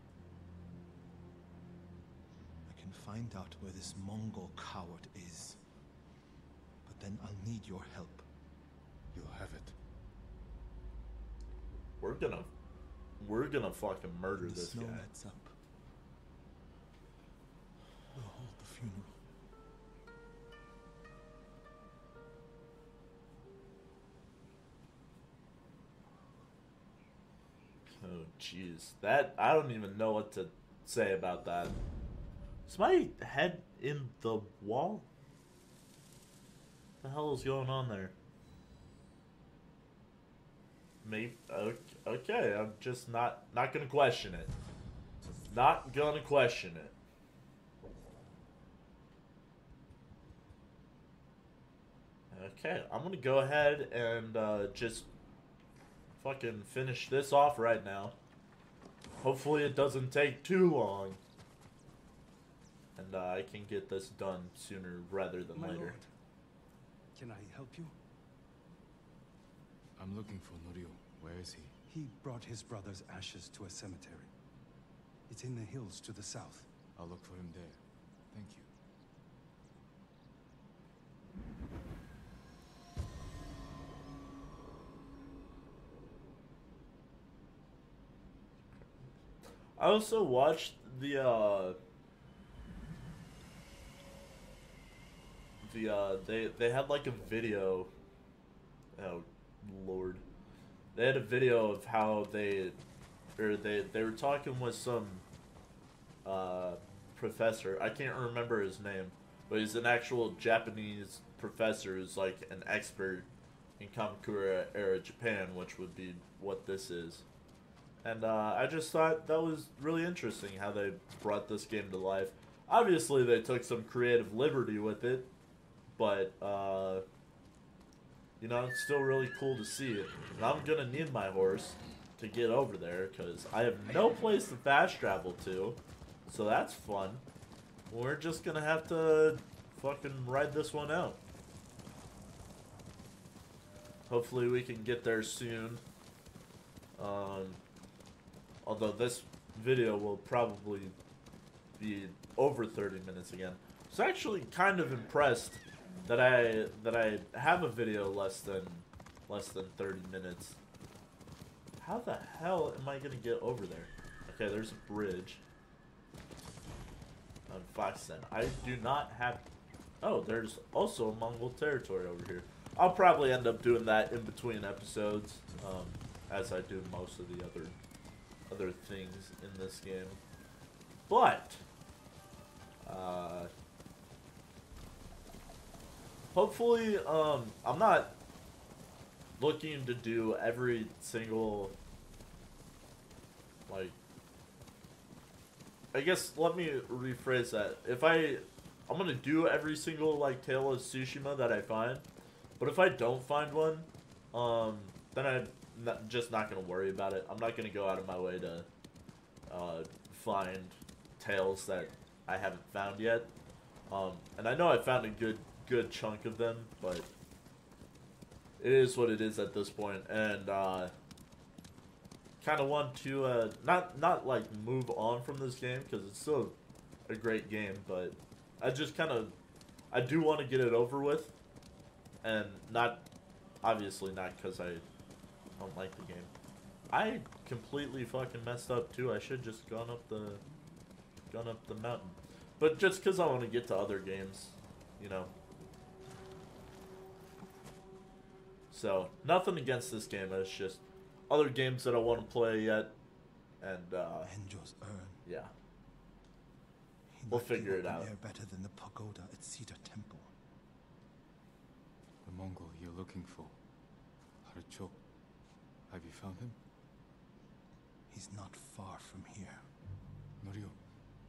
Can find out where this Mongol coward is. But then I'll need your help. You'll have it. We're gonna, we're gonna fucking murder the this snow guy. lets up. We'll hold the funeral. Oh jeez, that I don't even know what to say about that. Is my head in the wall? the hell is going on there? Maybe okay. I'm just not not gonna question it. Not gonna question it. Okay, I'm gonna go ahead and uh, just fucking finish this off right now. Hopefully, it doesn't take too long. And uh, I can get this done sooner rather than My later. lord, can I help you? I'm looking for Norio. Where is he? He brought his brother's ashes to a cemetery. It's in the hills to the south. I'll look for him there. Thank you. I also watched the uh the uh they they had like a video. Oh lord. They had a video of how they or they they were talking with some uh professor. I can't remember his name but he's an actual Japanese professor who's like an expert in Kamakura era Japan which would be what this is. And uh, I just thought that was really interesting how they brought this game to life. Obviously, they took some creative liberty with it, but uh, you know, it's still really cool to see it. And I'm gonna need my horse to get over there because I have no place to fast travel to, so that's fun. We're just gonna have to fucking ride this one out. Hopefully, we can get there soon. Um, although this video will probably be over 30 minutes again. Was actually kind of impressed that I that I have a video less than less than 30 minutes. How the hell am I gonna get over there? Okay, there's a bridge on Foxen. I do not have. Oh, there's also a Mongol territory over here. I'll probably end up doing that in between episodes, um, as I do most of the other other things in this game. But uh, hopefully, um, I'm not looking to do every single like. I guess let me rephrase that. If I, I'm gonna do every single like Tale of Tsushima that I find, but if I don't find one, um, then I'm not, just not gonna worry about it. I'm not gonna go out of my way to uh, find tales that I haven't found yet. Um, and I know I found a good good chunk of them, but it is what it is at this. And uh, kind of want to uh, not not like move on from this game because it's still a great game, but I just kind of I do want to get it over with, and not obviously not because I don't like the game. I completely fucking messed up too. I should just gone up the gone up the mountain. But just cuz I want to get to other games, you know. So, nothing against this game. It's just other games that I want to play yet and uh Enjo's urn. yeah. He We'll figure it out. air better than the pagoda at Cedar Temple. The Mongol you're looking for. Harsho. Have you found him? He's not far from here. Norio.